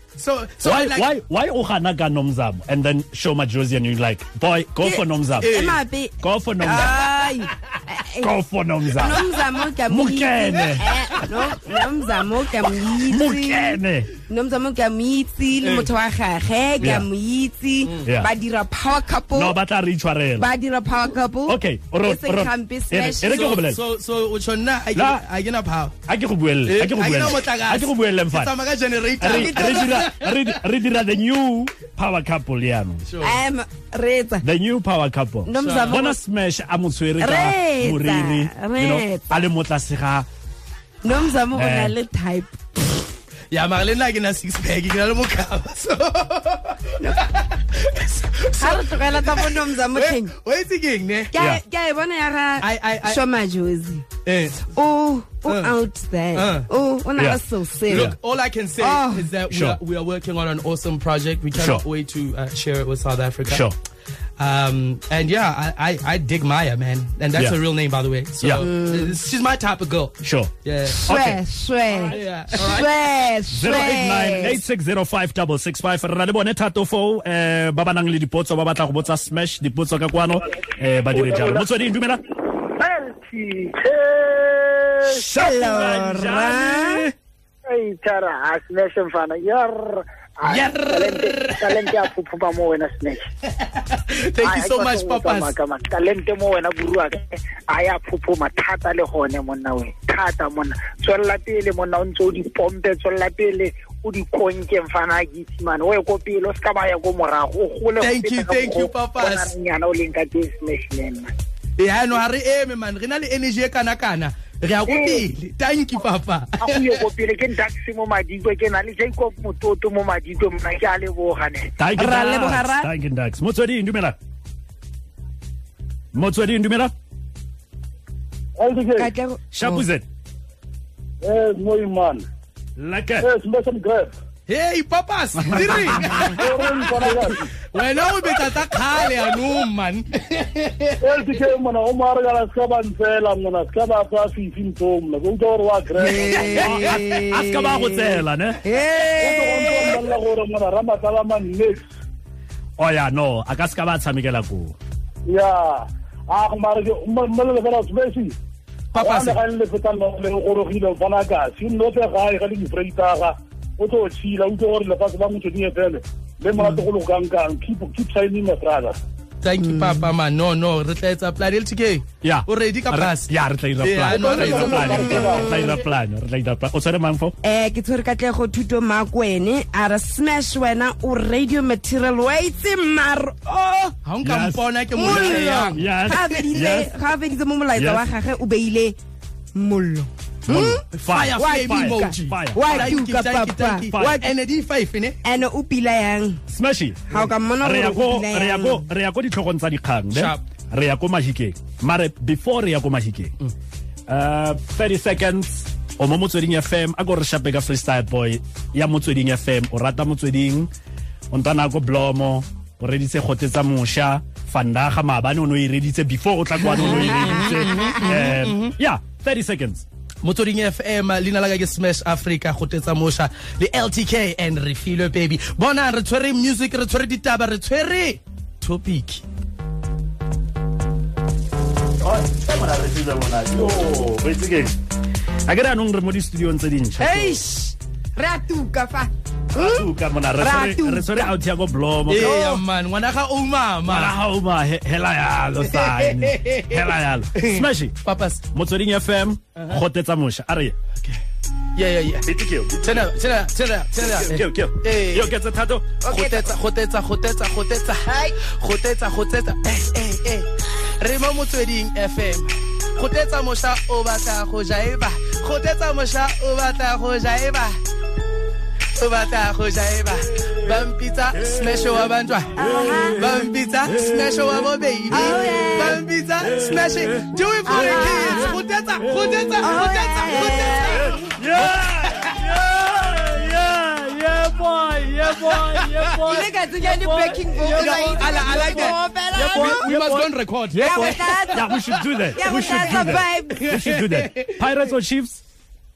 So so why like why why o gana ka nomzamo and then show my Josie and you like boy go for nomzamo. eh, mape go for nomzamo. Ai. Go for nomzamo. Nomzamo ke a mo Eh, nomzamo ke a mo itse a mo le motho wa gage ke a mo itse. Ba dira power couple. No ba tla re itshwarela. Ba dira power couple. Okay, ro- E ro- ere- ke go so bolela. so so o tshona I ke get power. A ke go buelle a ke go buelle. a ke go buelle mfa tsama ka generator. re re dira re- dira the new power couple ya no em retsa the new power couple. Nomzamo- bona smash a motshwere ka moriri you know, retsa. a le mo tlase nomzamo o Eh. na le type Ya mara le nna ke na six pack ke na le mokaba. So ga re tlogela tsa bo nomzamo tlheng o itse ke eng ne? ke Yeah. a e bona ya I- I- I- shoma josi Eh. o o Uh. out there Uh. o o na Yeah. le seo seo Look, all I can say Oh. is that we, are, we are working on an awesome project. We cannot Sure. wait to uh, share it with South Africa. Sure. Um, and yeah, I, I, I dig Maya, man. And that's Yeah. a real name, by the way. So Yeah. uh, she's my type of girl. sure Yeah. Okay. shwe shwe Yeah. All right. shwe 0898605665 re na le bone thato fo eh ba ba nang le dipotso ba batla go botsa smash dipotso ka kwano eh ba dire jalo motsweding dumela Hello, Hey, Tara, a Smash mfana. Yar. Yar. Talente, talente a phuphuma mo wena Smash. Thank you so much, Papas. Talente mo wena guru a ya phuphuma thata le gone monna we. Thata monna. Tswella pele monna o ntse o di pompe tswella pele o di konke mfana a ke itse man. O ye ko pele o ska ba ya ko morago. O gole Thank you, thank you, Papas. o leng ka teng Smash man. Man. Yeah, no, re eme man. Re na le energy e kana kana. Re a go pele. Thank you, Papa. a go ye ko pele ke ndaxi mo madikwe ke na le jacob mototo mo madikwe mna ke a leboga ne Thank you, Ra Dax. leboga, ra. Thank you, Dax. motsweding dumela motsweding dumela Katlego- shapuzet Yes, Yes, Mason Grab. Hey, Papas. Dire. Oren Panagas. Wena o betsa tsa kgale anong man. LTK mona o mara gala ska ba ntsela mona ska ba fa fifi ntho mona go utlwa gore wa grab. a ska ba go tsela ne O tlo go nthommella gore mona Ramatala man next. o ya no a ka ska ba tshamekela ko Ya. A go mara ke mmele fela Messi. Papas. Wa ga le feta no le go rogile fana ka. Si no te ga ga le difreitaga. O tlo tshila o tlo gore le fa ba motho di etele. Le mona to go lo kang kang keep keep signing my brother. Thank you, Papa man. No, no, re tla etsa plan LTK. ya O ready ka Re- pass? ya re tla ira Yeah, plan no, Re tla re ira tla plan, plan. re tla ira plan re tla ira plan o tshwere mang fo eh ke tshwere katlego thuto makwene a re smash wena o radio material wa itse mar o Ha o nka Yes. mpona ke mo mollo yang. Yes, ga a fedile yes. ga a feditse mo molaetsa Yes. wa gage o beile mollo Fire Wa flame tuka. emoji. Fire. Wa Thank you, tuka, thank you, papa. Wa- di five ne? ande o pila yang smashy ga o ka mmona re gore o pila re ya yang. re ya ko ditlhogong tsa dikgang ne re ya ko mahikeng mare before re ya ko mahikeng uh 30 seconds o mo motsweding fm a ko re shape ka freestyle boy ya motsweding fm o rata motsweding o ntana ko blomo o reditse kgote tsa mošwa fandaga maabane o ne o e reditse before o tla kwane o ne o e reditse um yeah 30 seconds motsweding fm leina la ka ke smash afrika go tetsa mosha le ltk and re filwe baby. Bona re tshwere music re tshwere ditaba re tshwere topic. A ke re anong re mo di-studiong tse dintšha re a tuka fa Tuka mona, re Ra tshwere- re out ya ko blomo eya man ngwana ga o mara mama ga o ba he- hela yalo sane hela yalo smashy papas motsweding fm go tetsa mošwa a re Yeah, yeah, yeah. Beat ke yo. Turn up, turn up, turn up, turn up. Ke yo, ke yo. Hey. Yo, ke tsa thato. Gotetsa, gotetsa, gotetsa, gotetsa. Hai. Gotetsa, gotetsa. Eh, eh, eh. Re mo motsweding FM. Gotetsa mosha o batla go jaiba. Gotetsa mosha o batla go jaiba. O batla go jaiba. Bampitsa smash wa bantwa. Bampitsa smash wa bo baby. Oh, yeah. Bampitsa smash it. Do it for the oh, kids. Gotetsa, gotetsa, gotetsa, oh, gotetsa. Yeah! Yeah! Yeah! Yeah, boy. Yeah, boy. Yeah, boy. Ile ka tsenya di backing vocals. Yeah, I like that. Oh, yeah, boy. no? We must go on record. Yeah, Yeah, boy. Yeah, we should do that. Yeah, we should that, do that. We should do that. Pirates or Chiefs?